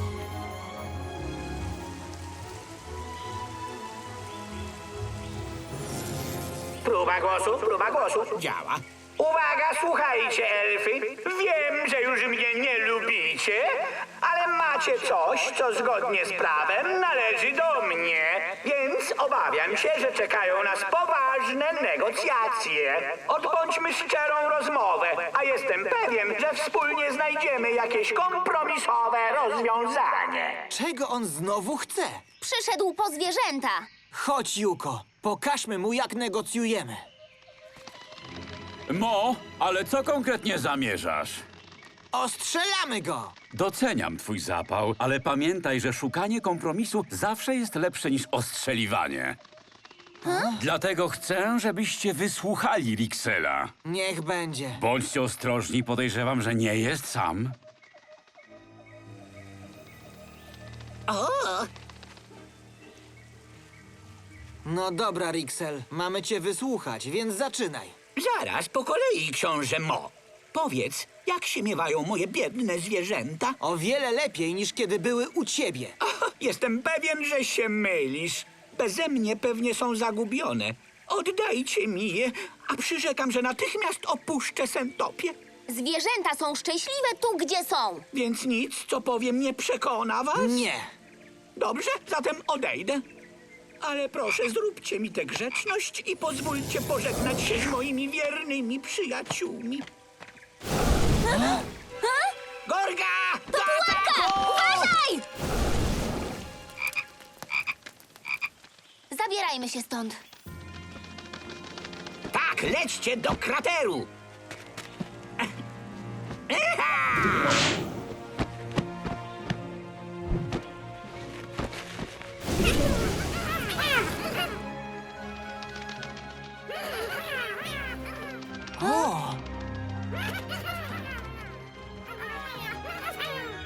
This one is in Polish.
Próba głosu, próba głosu. Działa. Uwaga, słuchajcie, elfy. Wiem, że już mnie nie lubicie, ale macie coś, co zgodnie z prawem należy do mnie. Więc obawiam się, że czekają nas poważne negocjacje. Odbądźmy szczerą rozmowę, a jestem pewien, że wspólnie znajdziemy jakieś kompromisowe rozwiązanie. Czego on znowu chce? Przyszedł po zwierzęta. Chodź, Juko, pokażmy mu, jak negocjujemy. Mo, ale co konkretnie zamierzasz? Ostrzelamy go! Doceniam twój zapał, ale pamiętaj, że szukanie kompromisu zawsze jest lepsze niż ostrzeliwanie. Dlatego chcę, żebyście wysłuchali Rixela. Niech będzie. Bądźcie ostrożni, podejrzewam, że nie jest sam. No dobra, Rixel, mamy cię wysłuchać, więc zaczynaj. Zaraz, po kolei, książę Mo. Powiedz, jak się miewają moje biedne zwierzęta? O wiele lepiej niż kiedy były u ciebie. Jestem pewien, że się mylisz. Beze mnie pewnie są zagubione. Oddajcie mi je, a przyrzekam, że natychmiast opuszczę Sentopię. Zwierzęta są szczęśliwe tu, gdzie są. Więc nic, co powiem, nie przekona was? Nie. Dobrze, zatem odejdę. Ale proszę, zróbcie mi tę grzeczność i pozwólcie pożegnać się z moimi wiernymi przyjaciółmi. Gorga! Do ataku! Uważaj! Zabierajmy się stąd. Tak, lećcie do krateru! O!